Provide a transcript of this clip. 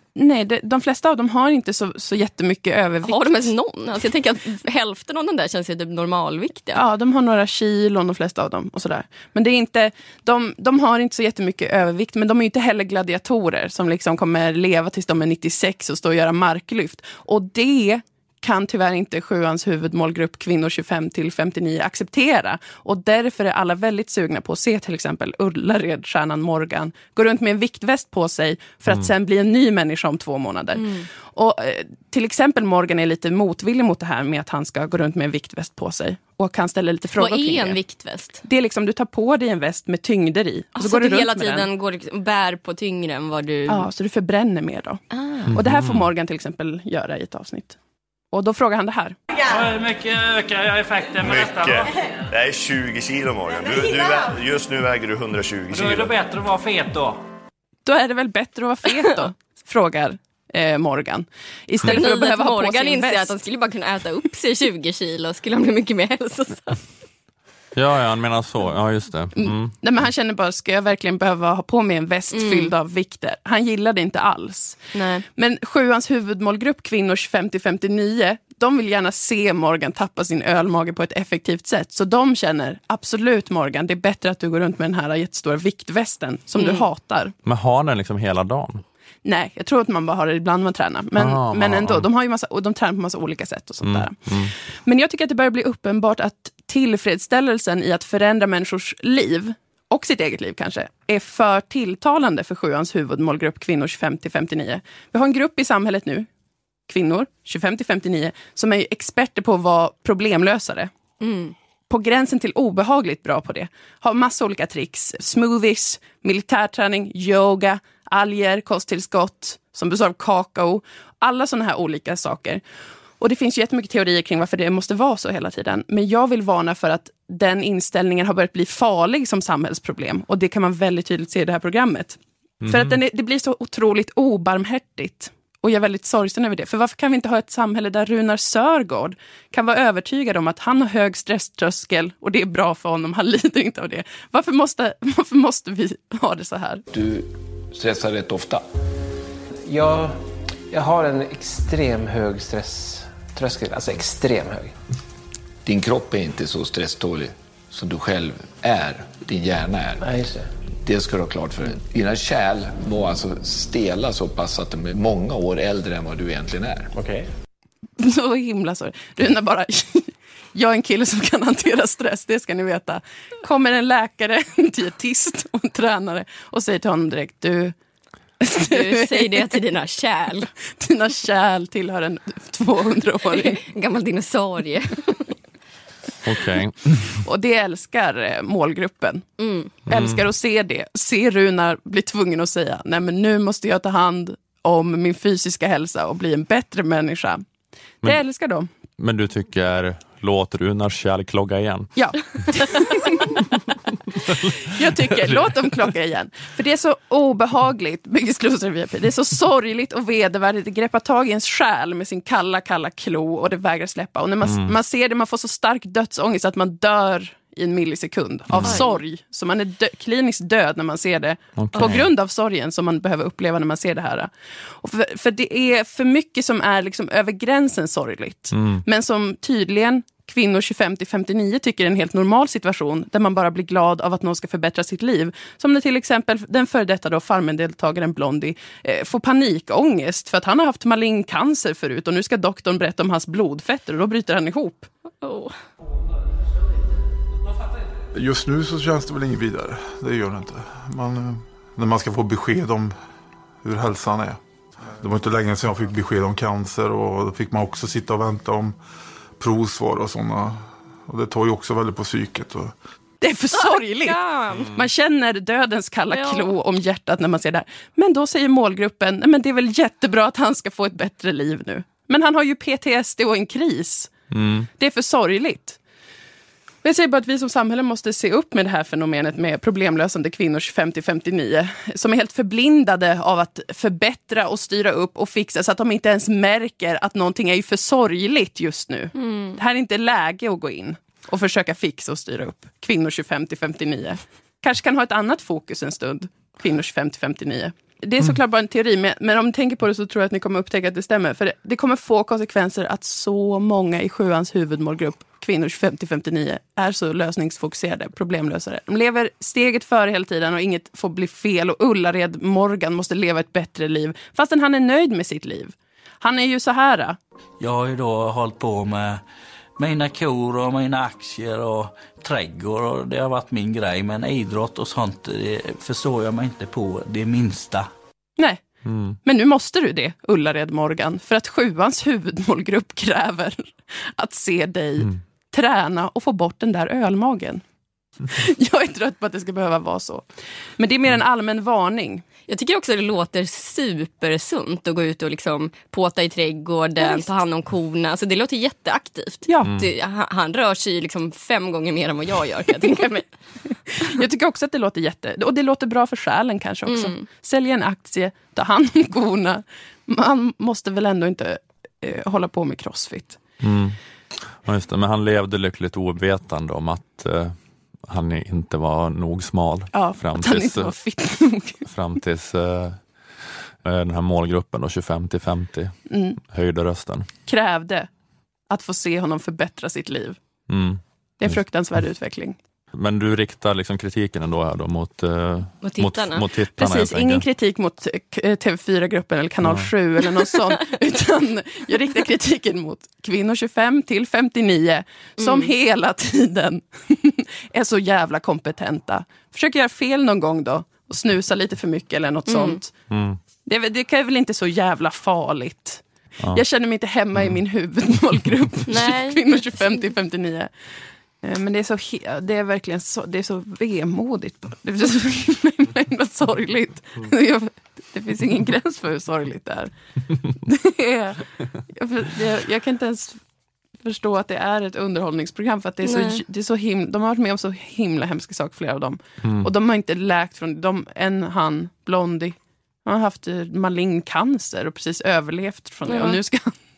Nej, det, de flesta av dem har inte så, så jättemycket övervikt. Har de ens någon? Alltså jag tänker att hälften av den där känns ju typ normalviktiga. Ja, de har några kilon de flesta av dem. och sådär. Men det är inte, de, de har inte så jättemycket övervikt, men de är inte heller gladiatorer som liksom kommer leva tills de är 96 och stå och göra marklyft. Och det kan tyvärr inte sjuans huvudmålgrupp kvinnor 25 till 59 acceptera. Och därför är alla väldigt sugna på att se till exempel Ullared, stjärnan Morgan, gå runt med en viktväst på sig för att Mm. sen bli en ny människa om två månader. Och eh, till exempel Morgan är lite motvillig mot det här med att han ska gå runt med en viktväst på sig. Och kan ställa lite frågor Vad är det. en viktväst? Det är liksom, du tar på dig en väst med tyngder i. Och Alltså så går du du runt hela med den. tiden går och bär på tyngre än vad du... Ja, så du förbränner mer då. Ah. Och det här får Morgan till exempel göra i ett avsnitt. Och då frågar han det här. Hur mycket ökar jag effekten med detta? Mycket. Det är 20 kilo Morgan. Du, du, vä- just nu väger du 120 Då är kilo. det bättre att vara fet då. Då är det väl bättre att vara fet då? frågar eh, Morgan. Istället för att behöva ha på Morgan sig en inser väst. att han skulle bara kunna äta upp sig 20 kilo skulle han bli mycket mer hälsosam. Ja, ja, han menar så. Ja, just det. Mm. Nej, men han känner bara, ska jag verkligen behöva ha på mig en väst Mm. fylld av vikter? Han gillar det inte alls. Nej. Men sjuans huvudmålgrupp, kvinnor 25-59, de vill gärna se Morgan tappa sin ölmage på ett effektivt sätt. Så de känner, absolut Morgan, det är bättre att du går runt med den här jättestora viktvästen som Mm. du hatar. Men har den liksom hela dagen? Nej, jag tror att man bara har det ibland man tränar. Men, Ah, men ändå, ah. de, har ju massa, och de tränar på massa olika sätt och sånt Mm, där. mm. Men jag tycker att det börjar bli uppenbart att tillfredsställelsen i att förändra människors liv, och sitt eget liv kanske, är för tilltalande för sjuans huvudmålgrupp kvinnor 25-59. Vi har en grupp i samhället nu, kvinnor 25-59, som är experter på att vara problemlösare. På gränsen till obehagligt bra på det. Har massa olika tricks. Smoothies, militärträning, yoga, alger, kosttillskott som består av kakao. Alla sådana här olika saker. Och det finns ju jättemycket teorier kring varför det måste vara så hela tiden. Men jag vill varna för att den inställningen har börjat bli farlig som samhällsproblem. Och det kan man väldigt tydligt se i det här programmet. För att den är, det blir så otroligt obarmhärtigt. Och jag är väldigt sorgsen över det. För varför kan vi inte ha ett samhälle där Runar Sörgård kan vara övertygad om att han har hög stresströskel och det är bra för honom, han lider inte av det. Varför måste, varför måste vi ha det så här? Du stressar rätt ofta. Jag, jag har en extrem hög stresströskel, alltså extrem hög. Din kropp är inte så stresstålig som du själv är, din hjärna är. Nej, just det. Det ska du ha klart för dig. Dina kärl må alltså stela så pass att de är många år äldre än vad du egentligen är. Okej. Så himla sorg. Runar bara, jag är en kille som kan hantera stress, det ska ni veta. Kommer en läkare, en dietist och en tränare och säger till honom direkt, du, Du säger det till dina kärl. Dina kärl tillhör en 200-åring. Gammal dinosaurie. Okej. Och det älskar eh, målgruppen. Mm. Älskar att se det. Se Runar bli tvungen att säga, nej men nu måste jag ta hand om min fysiska hälsa och bli en bättre människa. Det Men- älskar de. Men du tycker, låt Runars kärl klogga igen? Ja. Jag tycker, låt dem klocka igen. För det är så obehagligt, VIP. Det är så sorgligt och vedervärdigt. Det greppar tag i ens själ med sin kalla, kalla klo och det vägrar släppa. Och när man, Mm. man ser det, man får så stark dödsångest att man dör i en millisekund av Oj. sorg. Så man är dö- kliniskt död när man ser det. Okej. På grund av sorgen som man behöver uppleva när man ser det här. Och för, för det är för mycket som är liksom över gränsen sorgligt. Mm. Men som tydligen kvinnor 25-59 tycker är en helt normal situation där man bara blir glad av att någon ska förbättra sitt liv. Som när till exempel den före detta då Farmen-deltagaren Blondie eh, får panikångest för att han har haft malign cancer förut och nu ska doktorn berätta om hans blodfetter och då bryter han ihop. Oh. Just nu så känns det väl inget vidare. Det gör det inte. Man, när man ska få besked om hur hälsan är. Det var inte länge sedan jag fick besked om cancer och då fick man också sitta och vänta om provsvar och sådana. Och det tar ju också väldigt på psyket. Och... Det är för sorgligt. Man känner dödens kalla Ja. klo om hjärtat när man ser det här. Men då säger målgruppen, nej men det är väl jättebra att han ska få ett bättre liv nu. Men han har ju PTSD och en kris. Mm. Det är för sorgligt. Jag säger bara att vi som samhälle måste se upp med det här fenomenet med problemlösande kvinnor 25-59 som är helt förblindade av att förbättra och styra upp och fixa så att de inte ens märker att någonting är för sorgligt just nu. Mm. Det här är inte läge att gå in och försöka fixa och styra upp kvinnor 25-59. Kanske kan ha ett annat fokus en stund, kvinnor 25-59. Det är såklart bara en teori, men, men om ni tänker på det så tror jag att ni kommer upptäcka att det stämmer. För det, det kommer få konsekvenser att så många i sjuans huvudmålgrupp, kvinnor 25-59, är så lösningsfokuserade, problemlösare. De lever steget före hela tiden och inget får bli fel. Och Ullared Morgan måste leva ett bättre liv, fastän han är nöjd med sitt liv. Han är ju så här. Jag har ju då hållit på med mina kor och mina aktier och trädgård och det har varit min grej. Men idrott och sånt det förstår jag mig inte på det minsta. Nej, men nu måste du det, Ullared Morgan, för att sjuans huvudmålgrupp kräver att se dig träna och få bort den där ölmagen. Jag är trött på att det ska behöva vara så. Men det är mer en allmän varning. Jag tycker också det låter supersunt att gå ut och liksom påta i trädgården, Ja, ta hand om korna. Alltså det låter jätteaktivt. Ja. Det, han, han rör sig liksom fem gånger mer än vad jag gör kan jag tänka mig. Jag tycker också att det låter jätte... Och det låter bra för själen kanske också. Mm. Sälja en aktie, ta hand om korna. Man måste väl ändå inte eh, hålla på med crossfit. Mm. Ja, just det. Men han levde lyckligt ovetande om att eh, han inte var nog smal. Ja, fram att han tills, inte var fit nog. fram tills eh, eh, den här målgruppen, då, 25 till 50, Mm. höjde rösten. Krävde att få se honom förbättra sitt liv. Mm. Det är en fruktansvärd utveckling. Men du riktar liksom kritiken ändå här då mot, eh, Mot tittarna. Mot, mot tittarna Precis, ingen kritik mot eh, k- eh, TV4-gruppen eller kanal Ja. 7 eller något sånt. Utan jag riktar kritiken mot kvinnor 25 till 59 som Mm. hela tiden är så jävla kompetenta. Försöker göra fel någon gång då och snusa lite för mycket eller något Mm. sånt. Mm. Det, är väl- det är väl inte så jävla farligt. Ja. Jag känner mig inte hemma i min huvudmålgrupp, Nej. kvinnor 25 till 59. Eh, Men det är, så det är verkligen så, det är så vemodigt. Det är så himla, sorgligt. Jag, det finns ingen gräns för hur sorgligt det är. Det är jag, jag, kan inte ens förstå att det är ett underhållningsprogram för att det är så, Nej. det är så himla, de har varit med om så himla hemska saker, flera av dem. Mm. Och de har inte läkt från de, en han, Blondie, han har haft eh, malign cancer och precis överlevt från det. Ja. Och nu ska, han,